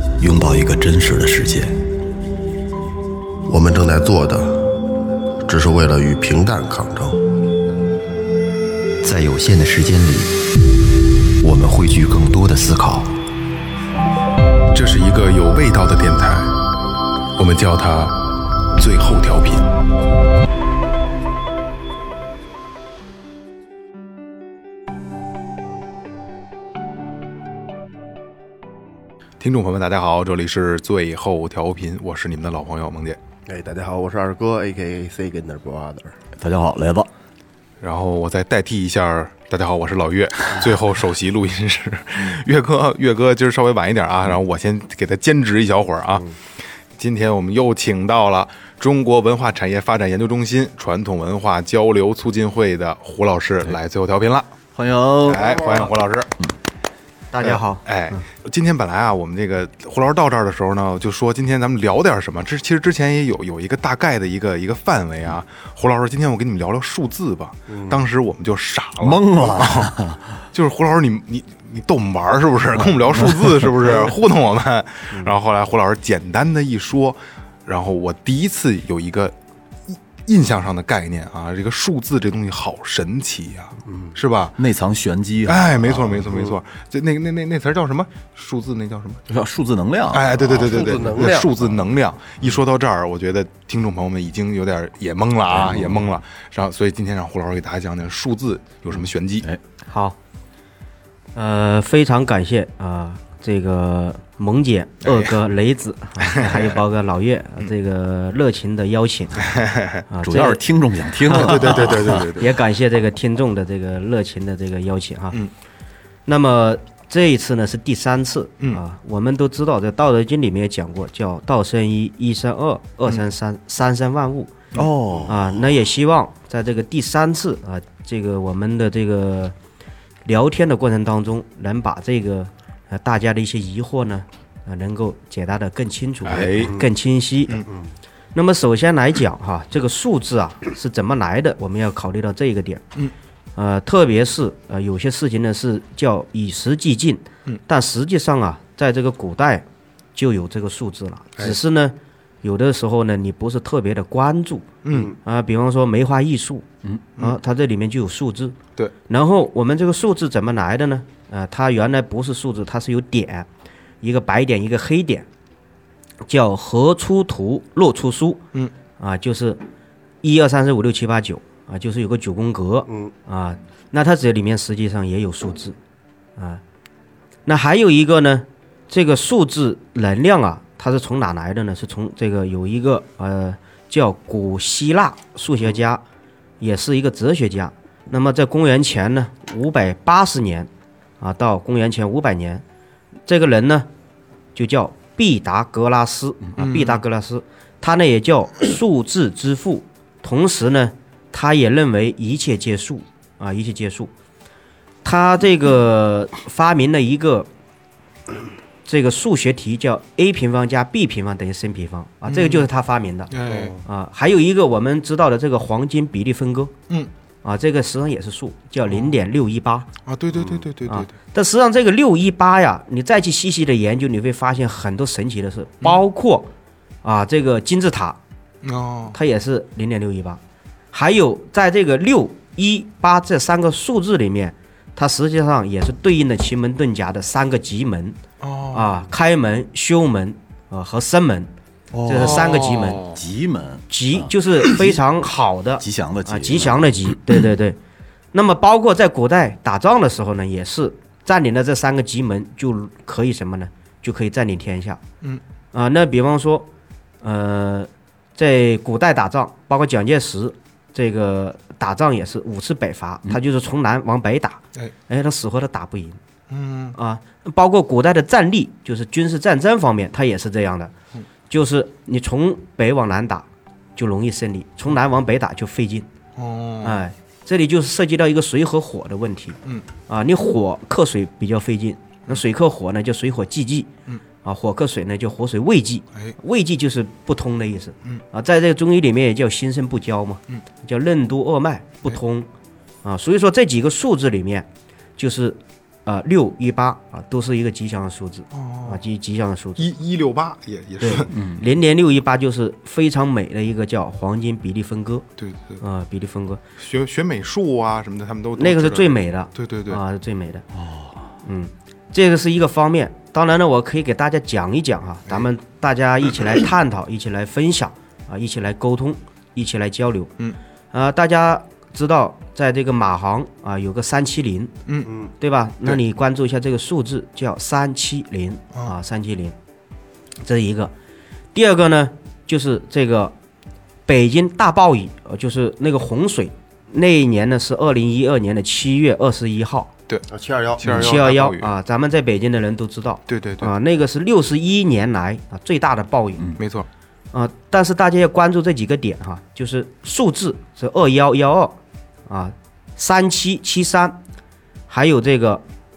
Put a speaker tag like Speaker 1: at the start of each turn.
Speaker 1: 拥抱一个真实的世界。
Speaker 2: 我们正在做的，只是为了与平淡抗争。
Speaker 3: 在有限的时间里，我们汇聚更多的思考。
Speaker 4: 这是一个有味道的电台，我们叫它“最后调频”。听众朋友们，大家好，这里是最后调频，我是你们的老朋友萌姐。
Speaker 2: 哎，大家好，我是二哥，A K A Second Brother。
Speaker 1: 大家好，雷子。
Speaker 4: 然后我再代替一下，大家好，我是老岳。最后首席录音师，岳哥，岳哥今儿稍微晚一点啊，然后我先给他兼职一小会儿啊。今天我们又请到了中国文化产业发展研究中心传统文化交流促进会的胡老师来最后调频了，
Speaker 1: 欢迎。
Speaker 4: 哎欢迎胡老师。
Speaker 5: 大家好，
Speaker 4: 哎，今天本来啊，我们这个胡老师到这儿的时候呢，就说今天咱们聊点什么。之其实之前也有有一个大概的一个一个范围啊。胡老师，今天我跟你们聊聊数字吧。当时我们就傻了，
Speaker 1: 懵了。
Speaker 4: 就是胡老师，你你你逗我们玩儿是不是？跟我们聊数字是不是？糊弄我们？然后后来胡老师简单的一说，然后我第一次有一个印印象上的概念啊，这个数字这东西好神奇呀，嗯是吧？
Speaker 1: 内藏玄机啊！
Speaker 4: 哎，没错，没错，没错。就那个那那那词儿叫什么？数字那叫什么？
Speaker 1: 叫数字能量。
Speaker 4: 哎，对对对对对，
Speaker 2: 数字能量
Speaker 4: 数字能量。一说到这儿，我觉得听众朋友们已经有点也懵了啊，也懵了。然后，所以今天让胡老师给大家讲讲数字有什么玄机。
Speaker 1: 哎，
Speaker 5: 好，呃，非常感谢啊、这个萌姐、二哥、雷子，啊 还有包括老岳这个热情的邀请啊，
Speaker 1: 主要是听众想听。
Speaker 4: 对对对对对对对，
Speaker 5: 也感谢这个听众的这个热情的这个邀请哈。
Speaker 4: 嗯。
Speaker 5: 那么这一次呢是第三次
Speaker 4: 嗯
Speaker 5: 啊，我们都知道在《道德经》里面也讲过，叫“道生一，一生二，二生三，三生万物”。
Speaker 1: 哦，
Speaker 5: 啊，那也希望在这个第三次啊，这个我们的这个聊天的过程当中，能把这个呃大家的一些疑惑呢，啊，能够解答的更清楚、
Speaker 4: 哎
Speaker 5: 更清晰。嗯嗯。那么首先来讲哈，这个数字啊是怎么来的，我们要考虑到这一个点。
Speaker 4: 嗯。
Speaker 5: 呃，特别是呃有些事情呢是叫以时计进，
Speaker 4: 嗯，
Speaker 5: 但实际上啊，在这个古代就有这个数字了，
Speaker 4: 哎
Speaker 5: 只是呢。有的时候呢，你不是特别的关注，
Speaker 4: 嗯
Speaker 5: 啊，比方说梅花易数，嗯啊，它这里面就有数字。
Speaker 4: 对。
Speaker 5: 然后我们这个数字怎么来的呢？啊，它原来不是数字，它是有点，一个白点，一个黑点，叫合出图，落出书。
Speaker 4: 嗯。
Speaker 5: 啊，就是一二三四五六七八九啊，就是有个九宫格。
Speaker 2: 嗯。
Speaker 5: 啊，那它这里面实际上也有数字，啊，那还有一个呢，这个数字能量啊，它是从哪来的呢？是从这个有一个呃叫古希腊数学家，也是一个哲学家。那么在公元前呢五百八十年啊到公元前五百年，这个人呢就叫毕达哥拉斯啊，毕达哥拉斯，他呢也叫数字之父，同时呢他也认为一切皆数啊，一切皆数。他这个发明了一个这个数学题叫 a 平方加 b 平方等于 c 平方啊，这个就是他发明的
Speaker 4: 哎，
Speaker 5: 啊。还有一个我们知道的这个黄金比例分割，
Speaker 4: 嗯，
Speaker 5: 啊，这个实际上也是数，叫零点六一八。
Speaker 4: 啊，对对对对对对
Speaker 5: 啊
Speaker 4: 对，
Speaker 5: 但实际上这个六一八呀，你再去细细的研究，你会发现很多神奇的事，包括啊这个金字塔，
Speaker 4: 哦，
Speaker 5: 它也是零点六一八，还有在这个六一八这三个数字里面，它实际上也是对应的奇门遁甲的三个极门
Speaker 4: 哦，
Speaker 5: 啊，开门、修门啊和生门，这是三个吉门。
Speaker 4: 哦。
Speaker 1: 吉门，
Speaker 5: 吉就是 非常好的。
Speaker 1: 吉祥的吉
Speaker 5: 啊，吉祥的吉，对对对。那么包括在古代打仗的时候呢，也是占领了这三个吉门，就可以什么呢？就可以占领天下。
Speaker 4: 嗯。
Speaker 5: 啊，那比方说，呃，在古代打仗，包括蒋介石这个打仗也是五次北伐，他就是从南往北打，
Speaker 4: 哎
Speaker 5: 哎，他死活他打不赢。
Speaker 4: 嗯。
Speaker 5: 啊，包括古代的战力，就是军事战争方面，他也是这样的，就是你从北往南打就容易胜利，从南往北打就费劲。
Speaker 4: 哦，
Speaker 5: 哎，这里就是涉及到一个水和火的问题。
Speaker 4: 嗯，
Speaker 5: 啊，你火克水比较费劲，那水克火呢，就水火既济。
Speaker 4: 嗯，
Speaker 5: 啊，火克水呢，就火水未济。
Speaker 4: 哎，
Speaker 5: 未济就是不通的意思。
Speaker 4: 嗯，
Speaker 5: 啊，在这个中医里面也叫心肾不交嘛。
Speaker 4: 嗯，
Speaker 5: 叫任督二脉不通。啊，所以说这几个数字里面，就是啊六一八啊，都是一个吉祥的数字啊，吉吉祥的数字。
Speaker 4: 一一六八也也
Speaker 5: 对
Speaker 4: 是，，
Speaker 5: 零点六一八就是非常美的一个叫黄金比例分割
Speaker 4: 对对对，
Speaker 5: 啊，比例分割，
Speaker 4: 学学美术啊什么的，他们都
Speaker 5: 那个是最，美的
Speaker 4: 对对对，
Speaker 5: 啊，是最美的。哦，嗯，这个是一个方面。当然呢，我可以给大家讲一讲哈，咱们大家一起来探讨，一起来分享啊，一起来沟通，一起来交流。
Speaker 4: 嗯，
Speaker 5: 啊，大家知道，在这个马航啊有个三七零，
Speaker 4: 嗯。
Speaker 2: 嗯，
Speaker 5: 对吧？那你关注一下这个数字，叫三七零啊，三七零，这是一个。第二个呢，就是这个北京大暴雨，呃，就是那个洪水，那一年呢是二零一二年的七月二十一号，对。
Speaker 2: 七二幺，
Speaker 4: 七二
Speaker 5: 七二幺啊，咱们在北京的人都知道。
Speaker 4: 对对对，
Speaker 5: 啊，那个是六十一年来啊最大的暴雨。
Speaker 4: 没错，
Speaker 5: 啊。但是大家要关注这几个点哈，就是数字是二幺幺二啊，三七七三，还有这个